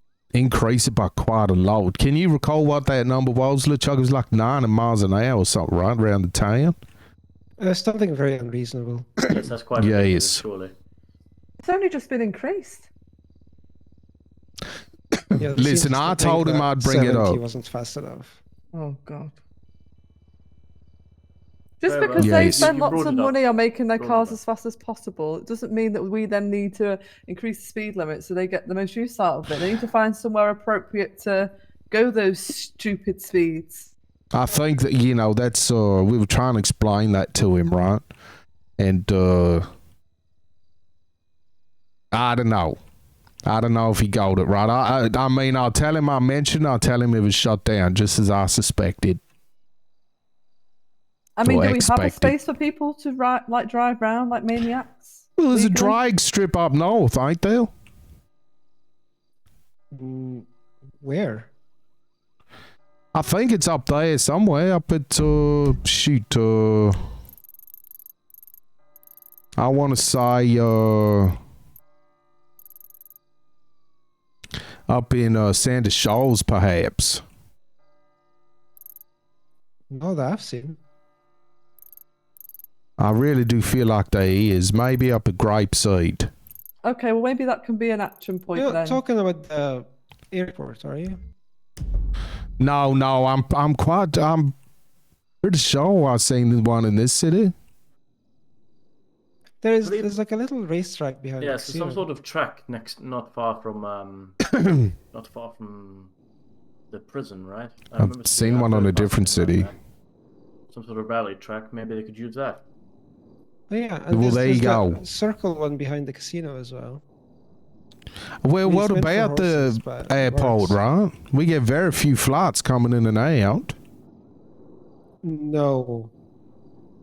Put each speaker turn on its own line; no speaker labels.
increase it by quite a lot. Can you recall what that number was? Luchuk it was like 90 miles an hour or something, right? Around the town?
That's nothing Uh, very unreasonable.
Yes, that's quite
Yeah,
ridiculous,
he is.
surely.
It's only just been increased.
You know, it
Listen,
seems to
I
think
told him
that
I'd bring it
70
up.
wasn't fast enough.
Oh God. Just
Very well.
because
Yeah,
they
it's-
spend
You
lots
brought
of
it up.
money on making their
Brought it
cars
up.
as fast as possible, it doesn't mean that we then need to increase the speed limit so they get the most use out of it. They need to find somewhere appropriate to go those stupid speeds.
I think that you know that's uh we were trying to explain that to him, right? And uh I don't know. I don't know if he got it right. I, I I mean, I'll tell him I mentioned. I'll tell him it was shut down, just as I suspected.
I mean,
Or
do we have a
expected.
space for people to ri like drive round like maniacs?
Well, there's a
legally?
drag strip up north, ain't there?
Mm, Where?
I think it's up there somewhere. Up at uh, shoot. Uh, I want to say uh, up in uh, Sanders Shoals, perhaps.
No, that I've seen.
I really do feel like there is. Maybe up at Grape Seed.
Okay, well maybe that can be an action point
You're
then.
talking about the airport, are you?
No, no, I'm I'm quite I'm pretty sure I've seen the one in this city.
There is
Believe-
there's like a little racetrack behind.
Yeah, so some
Xero.
sort of track next, not far from, um, not far from the prison, right? I
I've
remember seeing
seen
that
one on
very
a different
fast thing
city.
around there. Some sort of rally track. Maybe they could use that.
Oh, yeah, and
Well,
there's-
there you
there's that
go.
Circle one behind the casino as well.
Well,
It's
what
meant for
about
horses,
the
but
airport,
works.
right? We get very few flights coming in and out.
No.